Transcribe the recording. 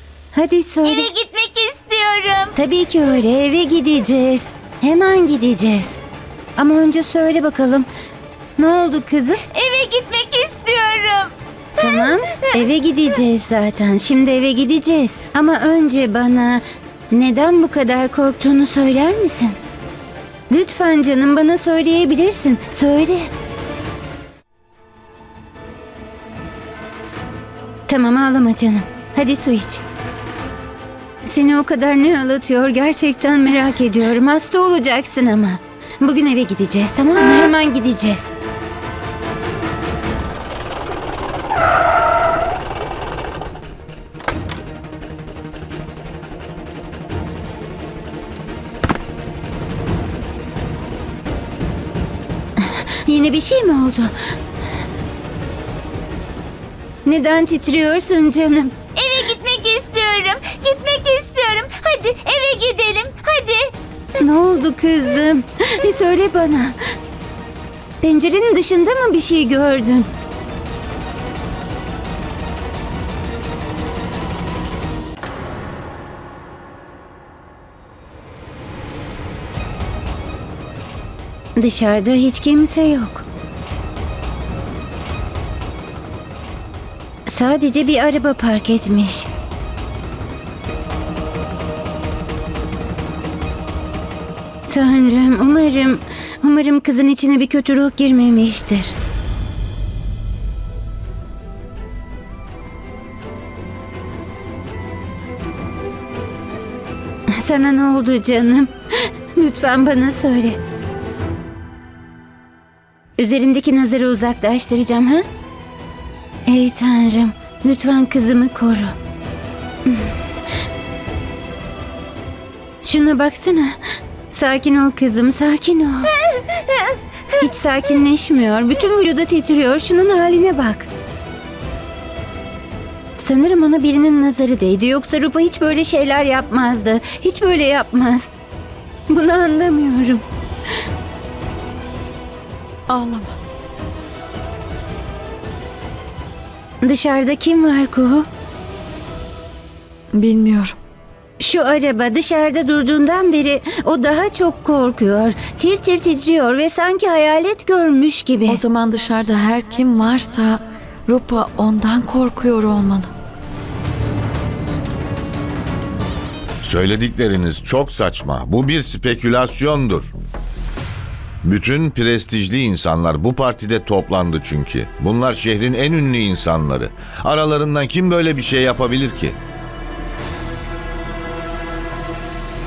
Hadi söyle. Eve gitmek istiyorum. Tabii ki öyle eve gideceğiz. Hemen gideceğiz. Ama önce söyle bakalım. Ne oldu kızım? Eve gitmek istiyorum. Tamam eve gideceğiz zaten. Şimdi eve gideceğiz. Ama önce bana neden bu kadar korktuğunu söyler misin? Lütfen canım bana söyleyebilirsin. Söyle. Tamam ağlama canım. Hadi su iç. Seni o kadar ne ağlatıyor gerçekten merak ediyorum. Hasta olacaksın ama. Bugün eve gideceğiz tamam mı? Hemen gideceğiz. Yine bir şey mi oldu? Neden titriyorsun canım? Eve gitmek istiyorum. Gitmek istiyorum. Hadi eve gidelim. Hadi. Ne oldu kızım? Söyle bana. Pencerenin dışında mı bir şey gördün? Dışarıda hiç kimse yok. Sadece bir araba park etmiş. Tanrım umarım, umarım kızın içine bir kötü ruh girmemiştir. Sana ne oldu canım? Lütfen bana söyle. Üzerindeki nazarı uzaklaştıracağım ha? Ey Tanrım, lütfen kızımı koru. Şuna baksana. Sakin ol kızım, sakin ol. Hiç sakinleşmiyor. Bütün vücudu titriyor. Şunun haline bak. Sanırım ona birinin nazarı değdi. Yoksa Rupa hiç böyle şeyler yapmazdı. Hiç böyle yapmaz. Bunu anlamıyorum. Ağlama. Dışarıda kim var Kuhu? Bilmiyorum. Şu araba dışarıda durduğundan beri o daha çok korkuyor. Tir tir titriyor ve sanki hayalet görmüş gibi. O zaman dışarıda her kim varsa Rupa ondan korkuyor olmalı. Söyledikleriniz çok saçma. Bu bir spekülasyondur. Bütün prestijli insanlar bu partide toplandı çünkü. Bunlar şehrin en ünlü insanları. Aralarından kim böyle bir şey yapabilir ki?